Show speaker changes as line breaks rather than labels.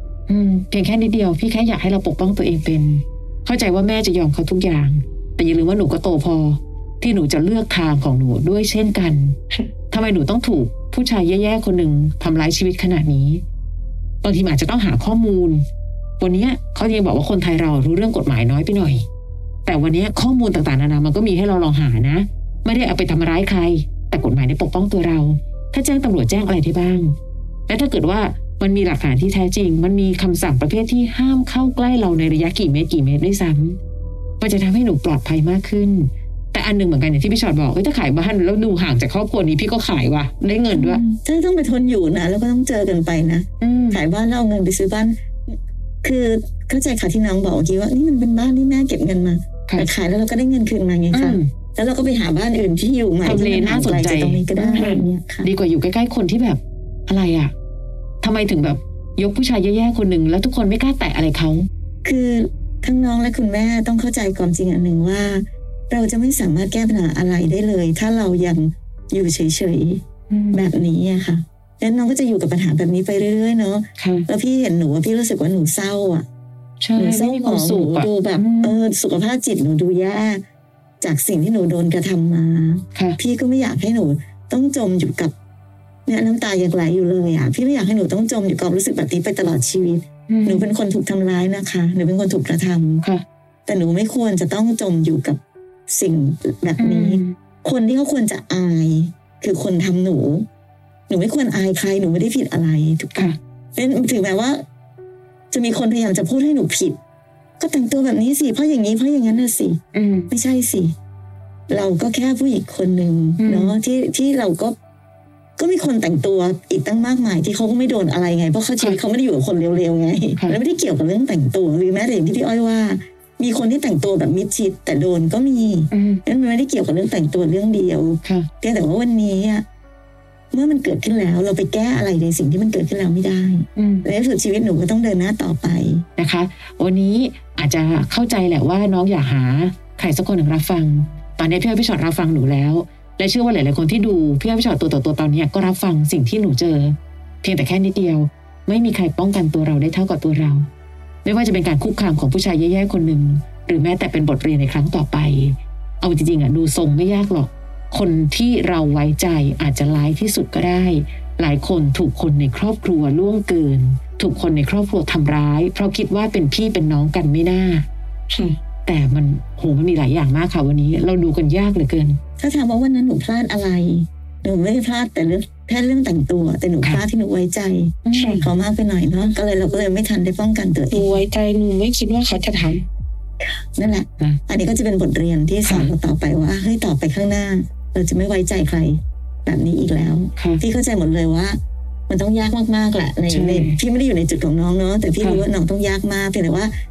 อืมเพียงแค่นิดเดียวพี่แค่อยากให้เราปกป้องตัวเองเป็น เข้าใจว่าแม่จะยอมเขาทุกอย่าง แต่อย่าลืมว่าหนูก็โตพอ ที่หนูจะเลือกทางของหนูด้วยเช่นกัน
ค่ะ
ทำไมหนูต้องถูกผู้ชายแย่ๆคนหนึ่งทำร้ายชีวิตขนาดนี้บางทีมันอาจจะต้องหาข้อมูล วันเนี้ยเขายังบอกว่าคนไทยเรารู้เรื่องกฎหมายน้อยไปหน่อย แต่วันเนี้ยข้อมูลต่างๆนานามันก็มีให้เราลองหานะ ไม่ได้เอาไปทำร้ายใคร แต่กฎหมายได้ปกป้องตัวเรา ถ้าแจ้งตำรวจแจ้งอะไรได้บ้าง และถ้าเกิดว่ามันมีหลักฐานที่แท้จริง มันมีคำสั่งประเภทที่ห้ามเข้าใกล้เราในระยะกี่เมตรกี่เมตรด้วยซ้ำมันจะทำให้หนูปลอดภัยมากขึ้น แต่อันหนึ่งเหมือนกันอย่างที่พี่ชอดบอกเอ้ยถ้าขายบ้านแล้วดูห่างจากครอบครัวนี้พี่ก็ขายว่ะได้เงินด้วย
ถ้าต้องไปทนอยู่นะแล้วก็ต้องเจอกันไปนะ
อืม
ขายบ้านแล้วเอาเงินไปซื้อบ้าน คือเข้าใจค่ะที่น้องบอกเมื่อกี้ว่านี่มันเป็นบ้านที่แม่เก็บเงินมา
ค่ะ
แต่ขายแล้วเราก็ได้เงินคืนมาไง
อื
คะ
ม
แล้วเราก็ไปหาบ้านอื่นที่อยู่ใหม่
ทำเล
ที่มั
น่าสนใจ
ห่งไกกตรงนี้ก็ได้
อืม
แบบเนี้ยค่ะ
ดีกว่าอยู่ใกล้ๆคนที่แบบอะไรอ่ะทำไมถึงแบบยกผู้ชายแย่ๆคนหนึ่งแล้วทุกคนไม่กล้าแตะอะไรเขา
คือทั้งน้องและคุณแม่ต้องเข้าใจความจริงอันหนึ่งว่า เราจะไม่สามารถแก้ปัญหาอะไรได้เลย ถ้าเรายังอยู่เฉยๆแบบนี้อะค่ะแล้วน้องก็จะอยู่กับปัญหาแบบนี้ไปเรื่อยๆเนาะ
ค่ะ
แล้วพี่เห็นหนูว่าพี่รู้สึกว่าหนูเศร้าอ่ะ
ใช่
หนูเศ
ไม่มี
ร้าห
ค
มอ
วาม
งห
สุ
นู
ขอะ
ดูแบบ
อืม
เออสุขภาพจิตหนูดูแย่จากสิ่งที่หนูโดนกระทำมา
ค่ะ
พี่ก็ไม่อยากให้หนูต้องจมอยู่กับเนี่ยน้ำตายังไหลอยู่เลยอ่ะพี่ไม่อยากให้หนูต้องจมอยู่กับความรู้สึกแบบนี้ไปตลอดชีวิต หนูเป็นคนถูกทำร้ายนะคะหนูเป็นคนถูกกระทำ
ค่ะ
แต่หนูไม่ควรจะต้องจมอยู่กับสิ่งแบบ
อื
นี้
ม
คนที่เขาควรจะอาย คือคนทำหนู หนูไม่ควรอายใครหนูไม่ได้ผิดอะไรถูกปะ
ค่ะ
เป็นถึงแม้ว่า จะมีคนพยายามจะพูดให้หนูผิด ก็แต่งตัวแบบนี้สิเพราะอย่างนี้เพราะอย่างนั้นน่ะสิ
อืม
ไม่ใช่สิ เราก็แค่ผู้หญิงคนหนึ่ง
อืม
เนาะที่ที่เราก็ ก็มีคนแต่งตัวอีกตั้งมากมาย ที่เขาก็ไม่โดนอะไรไงเพราะเขาชีวิตเขาไม่ได้อยู่กับคนเร็วๆไง
ค่ะ
แล้วไม่ได้เกี่ยวกับเรื่องแต่งตัวหรือแม้แต่อย่างที่พี่อ้อยว่า มีคนที่แต่งตัวแบบมิดชิดแต่โดนก็มี
อืม
นั่นมันไม่ได้เกี่ยวกับเรื่องแต่งตัวเรื่องเดียว
ค่ะ
เพียงแต่ว่าวันนี้อะเมื่อมันเกิดขึ้นแล้ว เราไปแก้อะไรในสิ่งที่มันเกิดขึ้นแล้วไม่ได้
อืม
ในที่สุดชีวิตหนูก็ต้องเดินหน้าต่อไป
นะคะวันนี้อาจจะเข้าใจแหละว่าน้องอยากหาใครสักคนหนึ่งรับฟัง ตอนนี้พี่อ้อยพี่ชอตรับฟังหนูแล้ว และเชื่อว่าหลายๆคนที่ดูพี่อ้อยพี่ชอตตัวต่อตัวตอนนี้ก็รับฟังสิ่งที่หนูเจอ เพียงแต่แค่นิดเดียว ไม่มีใครป้องกันตัวเราได้เท่ากับตัวเรา ไม่ว่าจะเป็นการคุกคามของผู้ชายแย่ๆคนหนึ่งหรือแม้แต่เป็นบทเรียนในครั้งต่อไป เอาจริงๆอ่ะดูทรงไม่ยากหรอก คนที่เราไว้ใจอาจจะร้ายที่สุดก็ได้ หลายคนถูกคนในครอบครัวล่วงเกิน ถูกคนในครอบครัวทำร้าย เพราะคิดว่าเป็นพี่เป็นน้องกันไม่น่า
ค่ะ
แต่มันโหมันมีหลายอย่างมากค่ะวันนี้ เราดูกันยากเหลือเกิน
ถ้าถามว่าวันนั้นหนูพลาดอะไร หนูไม่ได้พลาดแต่เรื่องแค่เรื่องแต่งตัว แต่หนูพลาดที่หนูไว้ใจ
ใช่
เขามากไปหน่อยเนาะก็เลยเราก็เลยไม่ทันได้ป้องกันตัว
ห
เอ
นู
ง
ไว้ใจหนูไม่คิดว่าเขาจะทำ
นั่นแหละ
นะ
อันนี้ก็จะเป็นบทเรียนที่สอนเราต่อไปว่าเฮ้ยต่อไปข้างหน้า เราจะไม่ไว้ใจใคร แบบนี้อีกแล้ว
ค่ะ
พี่เข้าใจหมดเลยว่า มันต้องยากมากๆแหละใน
ใช่
ในพี่ไม่ได้อยู่ในจุดของน้องเนาะแต่พี่
ค่ะ
รู้ว่าน้องต้องยากมากเพียงแต่ว่า